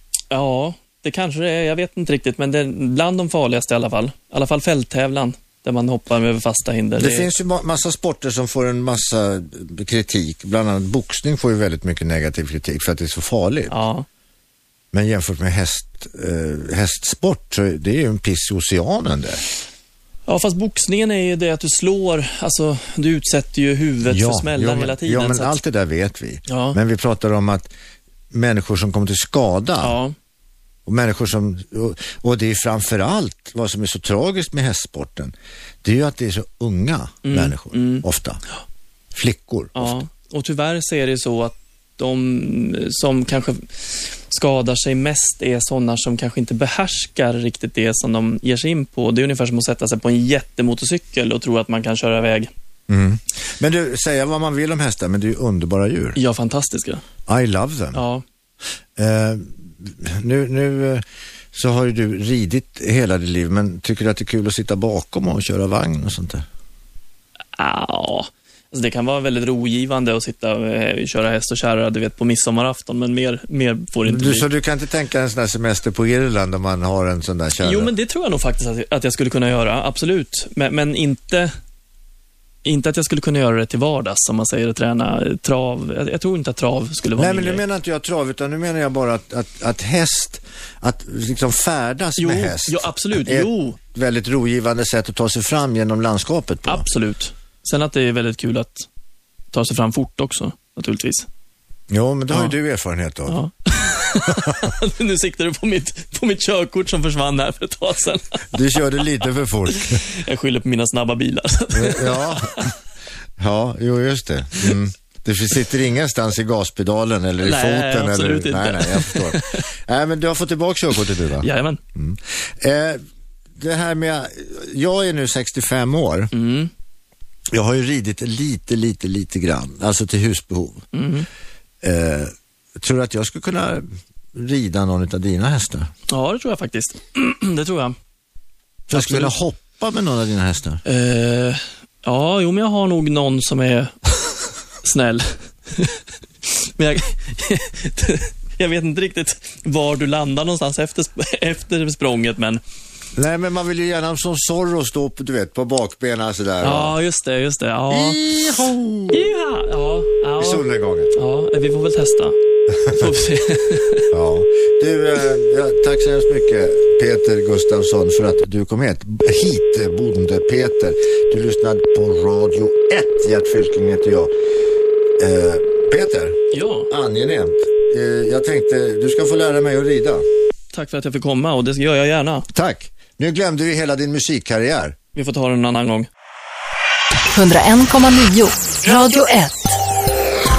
Ja, det kanske det är, jag vet inte riktigt, men det är bland de farligaste i alla fall. I alla fall fälttävlan, där man hoppar över fasta hinder. Det är- finns ju ma- massa sporter som får en massa eh, kritik, bland annat boxning får ju väldigt mycket negativ kritik för att det är så farligt. Ja. Men jämfört med häst, eh, hästsport, så är- det är ju en piss i oceanen det. Ja, fast boxningen är ju det att du slår, alltså du utsätter ju huvudet för jo, smällar men- hela tiden. Ja, men så att, allt det där vet vi. Ja. Men vi pratar om att människor som kommer till skada, ja, Och människor som, och, och det är framför allt vad som är så tragiskt med hästsporten, det är ju att det är så unga människor ofta. Flickor. Mm, ja. Och tyvärr så är det ju så att de som kanske skadar sig mest är sådana som kanske inte behärskar riktigt det som de ger sig in på. Det är ungefär som att sätta sig på en jättemotorcykel och tro att man kan köra iväg. Mm. Men du, säga vad man vill om hästar, men det är ju underbara djur. Ja, fantastiska. I love them. Ja, Eh, nu nu eh, så har ju du ridit hela ditt liv, men tycker du att det är kul att sitta bakom och köra vagn och sånt där? ja. Alltså det kan vara väldigt rogivande att sitta och köra häst och kärra, du vet, på midsommarafton, men mer, mer får det inte Du, bli. så du kan inte tänka en sån där semester på Irland där man har en sån där kärra? Jo, men det tror jag nog faktiskt att, att jag skulle kunna göra, absolut. Men, men inte, inte att jag skulle kunna göra det till vardags, som man säger, att träna eh, trav. Jag, jag tror inte att trav skulle vara min Nej, men nu grej. menar inte jag trav, utan nu menar jag bara att, att, att häst, att liksom färdas Jo, med häst. ja, absolut. är Jo. Ett väldigt rogivande sätt att ta sig fram genom landskapet på. Absolut. Sen att det är väldigt kul att ta sig fram fort också, naturligtvis. Jo, men det har ju Ja. du erfarenhet av. Ja. nu siktar du på mitt, på mitt körkort som försvann här för ett tag sedan. Du körde lite för fort. Jag skyller på mina snabba bilar. ja. ja, jo just det. Mm. Det sitter ingenstans i gaspedalen eller i Nej, foten. absolut eller... Nej, inte. nej, jag förstår. nej, men du har fått tillbaka körkortet du va? Jajamän. Eh, det här med, jag är nu 65 år. Jag har ju ridit lite, lite, lite grann, alltså till husbehov. Eh, tror du att jag skulle kunna rida någon av dina hästar? Ja, det tror jag faktiskt. det tror jag. Jag skulle vilja hoppa med någon av dina hästar. Eh, ja, jo, men jag har nog någon som är snäll. men jag, jag vet inte riktigt var du landar någonstans efter, sp- efter språnget, men Nej, men man vill ju gärna som Zorro stå på, du vet, på bakbenen sådär. ja, just det, just det. Ja, Iho! ja, ja, I ja, solnedgången. ja vi får väl testa. Får vi se. Ja. Du, eh, ja, tack så hemskt mycket Peter Gustafsson för att du kom hit. hit eh, bonde Peter. Du lyssnade på Radio 1. Gert Fylking heter jag. Eh, Peter, ja, angenämt. Eh, jag tänkte, du ska få lära mig att rida. tack för att jag fick komma och det gör jag gärna. Tack. Nu glömde vi hela din musikkarriär. Vi får ta det en annan gång. 101,9. Radio 1.